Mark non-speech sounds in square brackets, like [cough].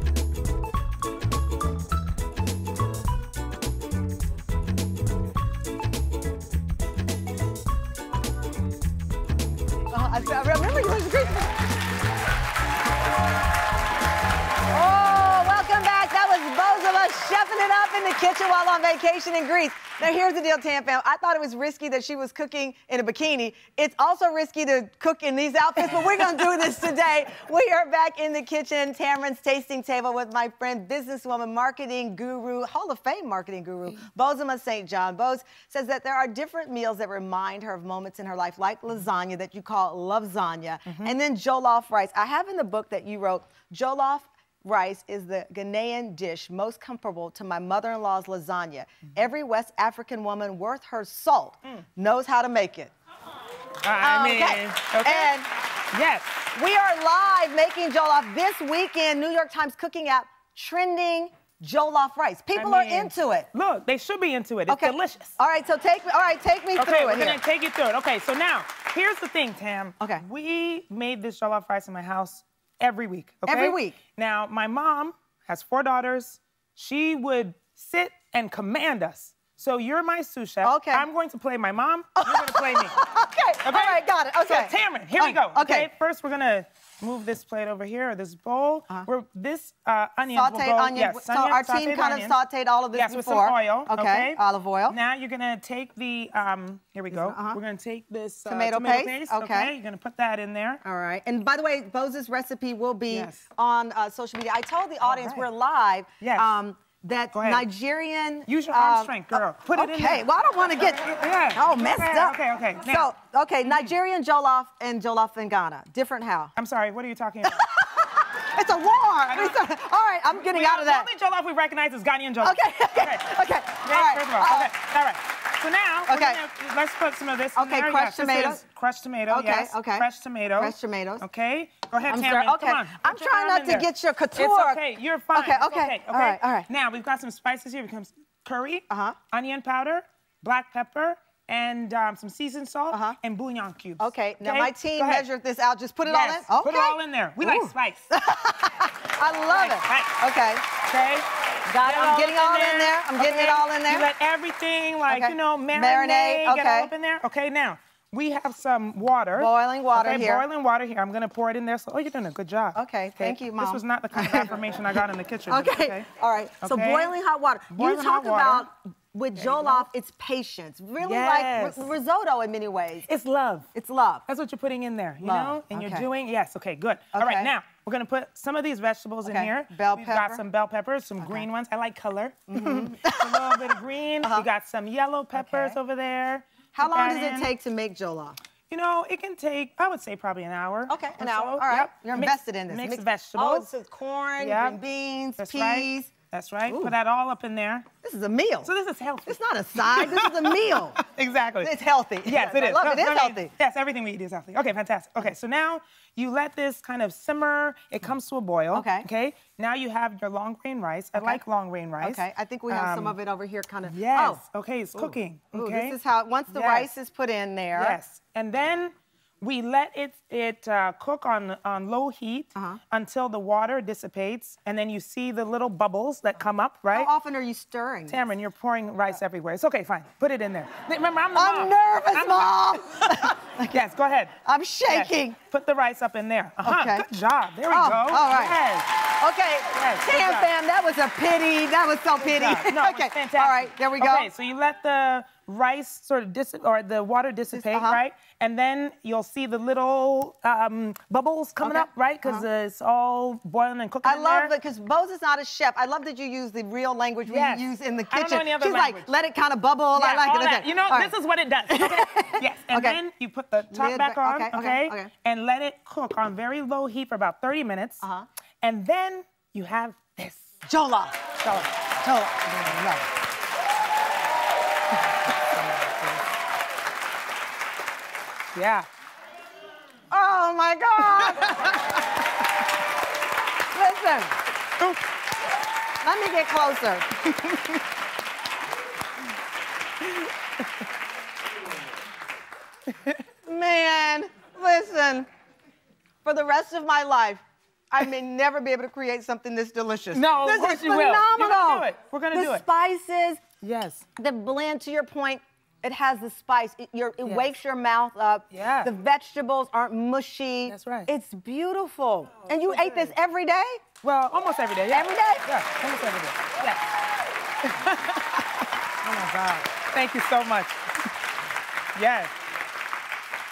I remember you was a great. It up in the kitchen while on vacation in Greece. Now, here's the deal, Tam fam. I thought it was risky that she was cooking in a bikini. It's also risky to cook in these outfits, but we're going to do this today. We are back in the kitchen, Tamron's tasting table with my friend, businesswoman, marketing guru, Hall of Fame marketing guru, Bozoma Saint John. Boz says that there are different meals that remind her of moments in her life, like lasagna that you call lasagna, Mm-hmm. and then jollof rice. I have in the book that you wrote, jollof rice is the Ghanaian dish most comparable to my mother-in-law's lasagna. Mm-hmm. Every West African woman worth her salt Mm. knows how to make it. I mean, Okay. okay. And yes. we are live making jollof this weekend. New York Times cooking app trending jollof rice. People I mean, are into it. Look, they should be into it. It's Okay. delicious. All right, so take me. All right, take me Okay, through we're it gonna take you through it. Okay, so now here's the thing, Tam. Okay. We made this jollof rice in my house every week. Okay? Every week? Now my mom has four daughters. She would sit and command us. So you're my sous chef. Okay. I'm going to play my mom. [laughs] You're gonna play me. okay. okay. All right, got it. Okay. So Tamron, here we go. Okay. First, we're gonna move this plate over here, or this bowl. Uh-huh. Where this uh, onion will go. onion. Yes, so onion, our team kind onion. of sauteed all of this yes, before. with some oil. Okay. Olive oil. Now you're gonna take the um. Here we go. uh-huh. We're gonna take this uh, Tomato paste, okay. You're gonna put that in there. All right. And by the way, Boz's recipe will be Yes. on uh, social media. I told the audience right. we're live. Yes. Um, that Nigerian. Use your arm um, strength, girl. Put it in okay. Well, I don't want to get Yeah. all messed Okay, up. okay, okay. Now- So, okay, Nigerian jollof and jollof in Ghana. Different how? I'm sorry. What are you talking about? [laughs] It's a war. It's a- all right, I'm getting We out of that. The only jollof we recognize is Ghanaian jollof. Okay, [laughs] okay, okay. Okay, All right. first of all, uh, okay, all right. So now, Okay. gonna- let's put some of this in Okay, there. crushed yes, tomato. crushed tomato, Okay, yes. okay. Fresh tomato. Fresh tomatoes. Okay, go ahead, I'm sorry, okay. come on. I'm trying not to get your couture. It's okay, you're fine. Okay, okay. okay, All right, all right. Now, we've got some spices here. It becomes curry, Uh-huh. onion powder, black pepper, and um, some seasoned salt, Uh-huh. and bouillon cubes. Okay, now my team measured this out. Just put it Yes, all in? Okay. put it all in there. We like spice. [laughs] I love it. Okay. Okay. Got it. I'm getting all in there. I'm getting it all in there. You let everything, like, Okay. you know, marinate, Marinate, get okay. all up in there. Okay, now, we have some water. Boiling water okay, here. boiling water here. I'm going to pour it in there. So, oh, you're doing a good job. Okay, thank you, Mom. This was not the kind of [laughs] affirmation I got in the kitchen. Okay. All right. So boiling hot water. Boiling you talk hot water. With There jollof, it's patience. Really Yes. like ri- risotto in many ways. It's love. It's love. That's what you're putting in there, you Love, know? And you're doing, yes, okay, good. All Okay. right, now, we're gonna put some of these vegetables in here. Bell We've pepper. got some bell peppers, some green ones. I like color. Mm-hmm. [laughs] a little bit of green. Uh-huh. We got some yellow peppers. Okay. over there. How Put long does it in. take to make jollof? You know, it can take, I would say probably an hour. Okay, an hour. so. All right. Yep. You're invested in this. Mixed Mix- vegetables. Oh, it's corn, Yep. green beans, That's peas. right. That's right. Ooh. Put that all up in there. This is a meal. So this is healthy. it's not a side. This is a meal. [laughs] exactly. It's healthy. Yes, it I is. love No, it. It is I mean, healthy. Yes, everything we eat is healthy. Okay, fantastic. Okay, so now you let this kind of simmer. It comes to a boil. Okay. Okay. Now you have your long grain rice. I like long grain rice. Okay, I think we have some Um, of it over here, kind of. Yes. Oh, Okay, it's cooking. Ooh, okay. this is how once the Yes. rice is put in there. Yes, and then we let it it uh, cook on on low heat Uh-huh. until the water dissipates, and then you see the little bubbles that come up, right? How often are you stirring? this? Tamron, you're pouring rice everywhere. It's okay, fine. Put it in there. Remember, I'm the I'm mom. nervous, I'm- Mom. [laughs] [laughs] Yes, go ahead. I'm Yes. shaking. Put the rice up in there. Uh-huh. Okay. Good job. There we Oh, go. all right. Yes. Okay, Yes, good Tam fam, that was a pity. That was so pity. Yeah, No, [laughs] okay, fantastic. all right, there we go. Okay, so you let the rice sort of dis or the water dissipate, uh-huh. right? And then you'll see the little um, bubbles coming Okay, up, right? Because uh-huh. it's all boiling and cooking. I love there. it because Boz is not a chef. I love that you use the real language Yes. we use in the kitchen. don't know any other She's language. like, let it kind of bubble. I like it. that. Okay. You know, All this right. is what it does. Okay? [laughs] yes. And Okay. then you put the top Lid back on, okay. And let it cook on very low heat for about 30 minutes. Uh-huh. And then you have this. Jollof. So, Jollof. Yeah. Oh my God. Listen, let me get closer. Man, listen. For the rest of my life, I may never be able to create something this delicious. No, of this course is you will. You're phenomenal. gonna do it. We're gonna the do it. The spices, Yes. the blend, to your point, It has the spice. It, your, it Yes. wakes your mouth up. Yeah. The vegetables aren't mushy. That's right. It's beautiful. Oh, and you so ate this every day? Well, almost every day. Yeah. Every day? Yeah, almost every day. Yeah. [laughs] oh my God. Thank you so much. [laughs] yes.